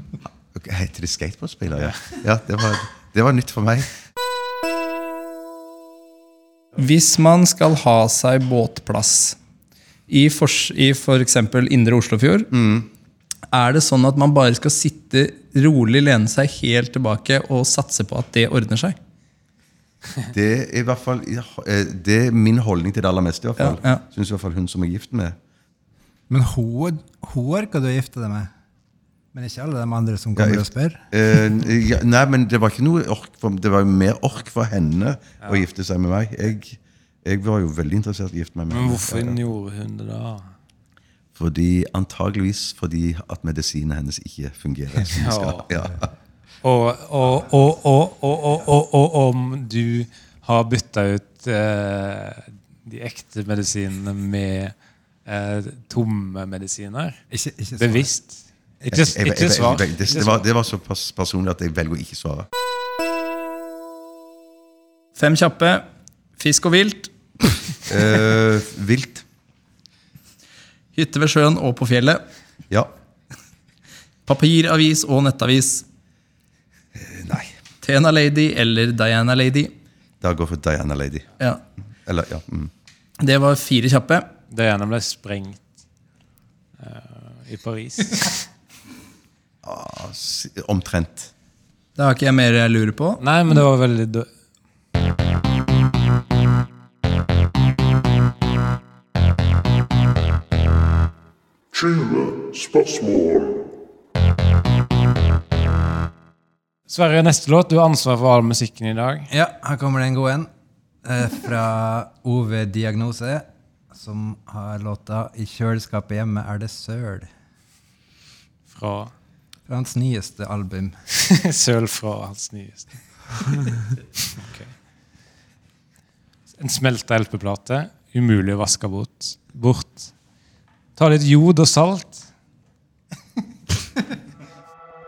Ok, Heter det skateboardspiller? Ja. ja det, var, det var nytt for meg. Hvis man skal ha seg båtplass i fors- i for eksempel indre Oslofjord, er det sånn at man bare skal sitte rolig, lene seg helt tilbake og satse på at det ordner seg? Det er i hvert fall ja, eh, Det er min holdning til det aller meste. i hvert fall Ja, ja. Synes i hvert fall hun som er gift med Men hun, hun orker du å gifte deg med. Men ikke alle de andre som Ja, kommer jeg- og spør. Eh, ja, Nei, men det var ikke noe ork for, Det var jo mer ork for henne å gifte seg med meg. Jeg, jeg var jo veldig interessert i å gifte meg med Men henne. hvorfor gjorde hun det da? Fordi, Antageligvis fordi at medisinen hennes ikke fungerer. som den skal. Ja. Og, og, og, og, og, og, og, og om du har bytta ut eh, de ekte medisinene med eh, tomme medisiner? Ikke, ikke så- Bevisst. Ikke, Jeg- jeg- jeg- ikke jeg- svar. jeg- Det, det, var, det var såpass personlig at jeg velger å ikke svare. Fem kjappe. Fisk og vilt. Eh, vilt. Hytte ved sjøen og på fjellet. Ja. Papiravis og nettavis. Nei. Tena Lady eller Diana Lady. Da går jeg for Diana Lady. Ja. Eller, ja. Mm. Det var fire kjappe. Det ene ble sprengt eh, i Paris. S- Omtrent. Da har ikke jeg mer jeg lurer på. Nei, men det var veldig dø Sverre, neste låt. Du har ansvar for all musikken i dag. Ja, her kommer det en god en. eh, Fra Ove Diagnose, som har låta 'I kjøleskapet hjemme er det søl'. Fra Fra hans nyeste album. Søl fra hans nyeste. Ok. En smelta LP-plate. Umulig å vaske bort. bort. Ta litt jod og salt.